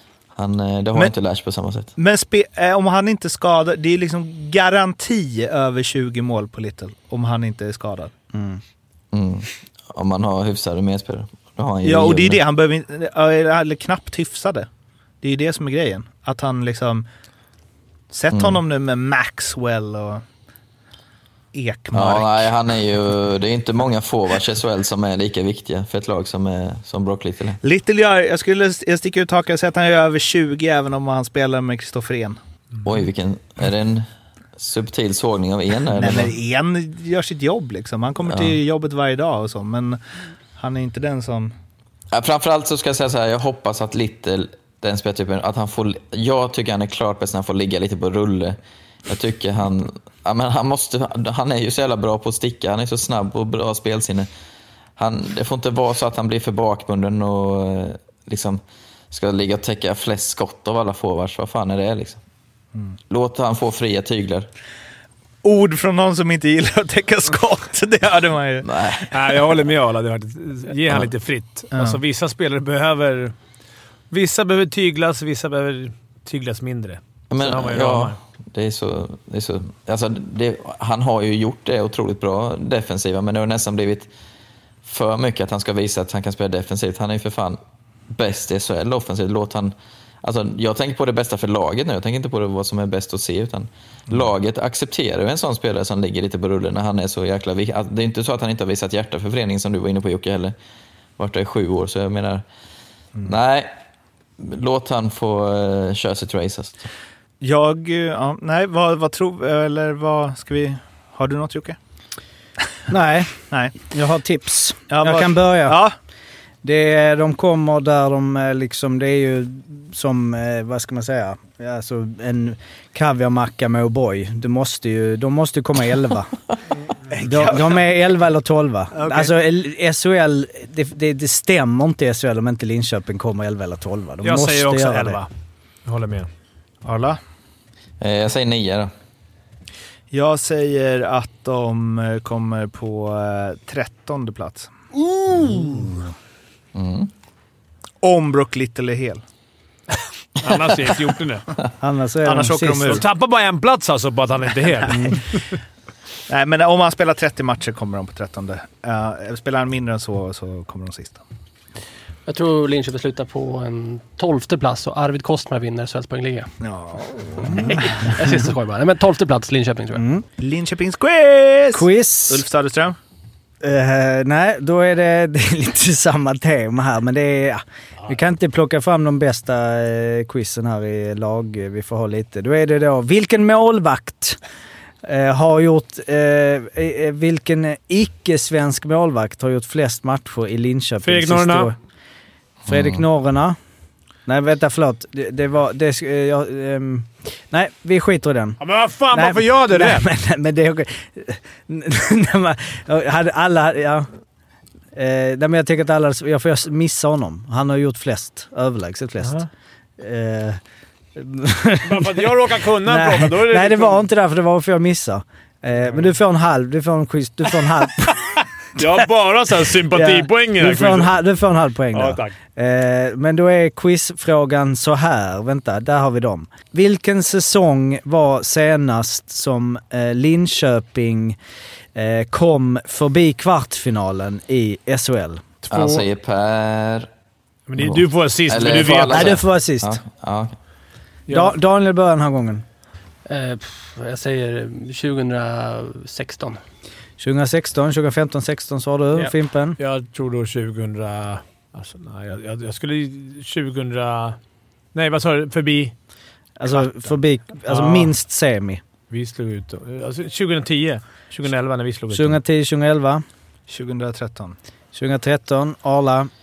Han, eh, det har Men- inte Lash på samma sätt. Men spe, eh, om han inte skadar, det är liksom garanti över 20 mål på Little. Om han inte är skadad. Mm. Om man har hyfsade medspelare. Då har han ju Ja, och det är Ljung. det. Han behöver inte, eller knappt hyfsade. Det är ju det som är grejen. Att han liksom... Sätt Mm. honom nu med Maxwell och Ekmark. Ja, nej, han är ju, det är inte många forwards i SHL som är lika viktiga för ett lag som, är, som Brock Little är. Little gör, jag skulle jag sticker ut hakan och säga att han gör över 20 även om han spelar med Kristoffer En. Oj, vilken... Är det en subtil sågning av en där, Nej, eller? men En gör sitt jobb liksom. Han kommer till jobbet varje dag och så, men han är inte den som... Ja, framförallt så ska jag säga så här, jag hoppas att Little, den speltypen, att han får... Jag tycker han är klart bäst när han får ligga lite på rulle. Jag tycker han... Ja, men han, måste, han är ju så jävla bra på att sticka, han är så snabb och bra spelsinne. Han, det får inte vara så att han blir för bakbunden och eh, liksom ska ligga och täcka flest skott av alla forwards. Vad fan är det liksom? Låt han få fria tyglar. Ord från någon som inte gillar att täcka skott, det hörde man ju. Nej. Nej, jag håller med Arla. Det har varit- Ge han lite fritt. Alltså, vissa spelare behöver... Vissa behöver tyglas, vissa behöver tyglas mindre. Ja, Men, Sen har man ju ja, ramar. det är så... Det är så alltså, det, han har ju gjort det otroligt bra defensiva, men det har nästan blivit för mycket att han ska visa att han kan spela defensivt. Han är ju för fan bäst i SHL offensivt. Låt han... Alltså, jag tänker på det bästa för laget nu. Jag tänker inte på det, vad som är bäst att se. Utan Mm. Laget accepterar ju en sån spelare som ligger lite på rullen när han är så jäkla viktig. Det är inte så att han inte har visat hjärta för föreningen som du var inne på Jocke heller. Vart det i sju år, så jag menar... Mm. Nej, låt han få eh, köra sitt race. Alltså. Jag... eh, Ja, nej, vad, vad tror... Eller vad ska vi... Har du något Jocke? Nej, Nej. jag har tips. Ja, Jag vad- kan börja. Ja, Det, är- de kommer där de eh, liksom, det är ju som, eh, vad ska man säga, alltså en kaviarmacka med O'boy. Det måste ju, de måste ju komma elva. De, de är 11 eller 12. Alltså L- SHL, det, det, det stämmer inte i SHL om inte Linköping kommer 11 eller 12. De Jag måste säger också göra 11. Jag håller med. Arla? Eh, Jag säger nio då. Jag säger att de eh, kommer på eh, trettonde plats. Mm. Om Brook Little är hel. Annars är 14 det. Det. Annars, är Annars de åker de sist. ut. De tappar bara en plats alltså på att han inte är hel. Nej, men om han spelar 30 matcher kommer de på trettonde. Eh, spelar han mindre än så så kommer de sista. Jag tror Linköping slutar på en tolfte plats och Arvid Kostner vinner SHLs poängliga. Ja. Jag sista skoj bara. Nej, men tolfte plats Linköping tror jag. Linköpings quiz! Quiz. Ulf Söderström. Eh, nej, då är det, det är lite samma tema här, men det är... Ja, vi kan inte plocka fram de bästa eh, quizen här i lag. Vi får ha lite. Då är det då, vilken målvakt eh, har gjort... Eh, eh, vilken icke-svensk målvakt har gjort flest matcher i Linköpings Fredrik Norrena. historia? Fredrik Norrena. Nej, vänta, förlåt. Det, det var... Det, eh, jag, ehm, nej, vi skiter i den. Ja, men vad fan, Nej, varför gör du nej, det? Men, nej, men det är okej. När man- hade alla... Ja. Eh, nej, men jag tänker att alla... Jag får missa honom. Han har gjort flest. Överlägset flest. Eh, Bara för att jag råkar kunna en nej, fråga, då är det... liksom- nej, det var inte därför. Det var för jag missa. Eh, men du får en halv. Du får en quiz. Du får en halv. Jag har bara så här sympatipoäng i den här du, får en quizen. halv du får en halv poäng Ja, där. tack. Eh, men då är quizfrågan så här. Vänta, där har vi dem. Vilken säsong var senast som eh, Linköping eh, kom förbi kvartsfinalen i SHL? Han säger Per... Men det, du får sist, alltså, Eller men du får vet. alla Nej, säga? det får vara sist. Ja, ja. okej. Da- Daniel börjar den här gången. Eh, pff, jag säger 2016. 2016, 2015, 16 sa du, Ja. Fimpen. Jag tror då 2000... Alltså, nej, jag, jag, jag skulle 2000... Nej, vad sa du? Förbi? Alltså, förbi, alltså Ja. minst semi. Vi slog ut dem. alltså, 2010. 2011 när vi slog ut dem. 2010, 2011, 2013. 2013, Arla.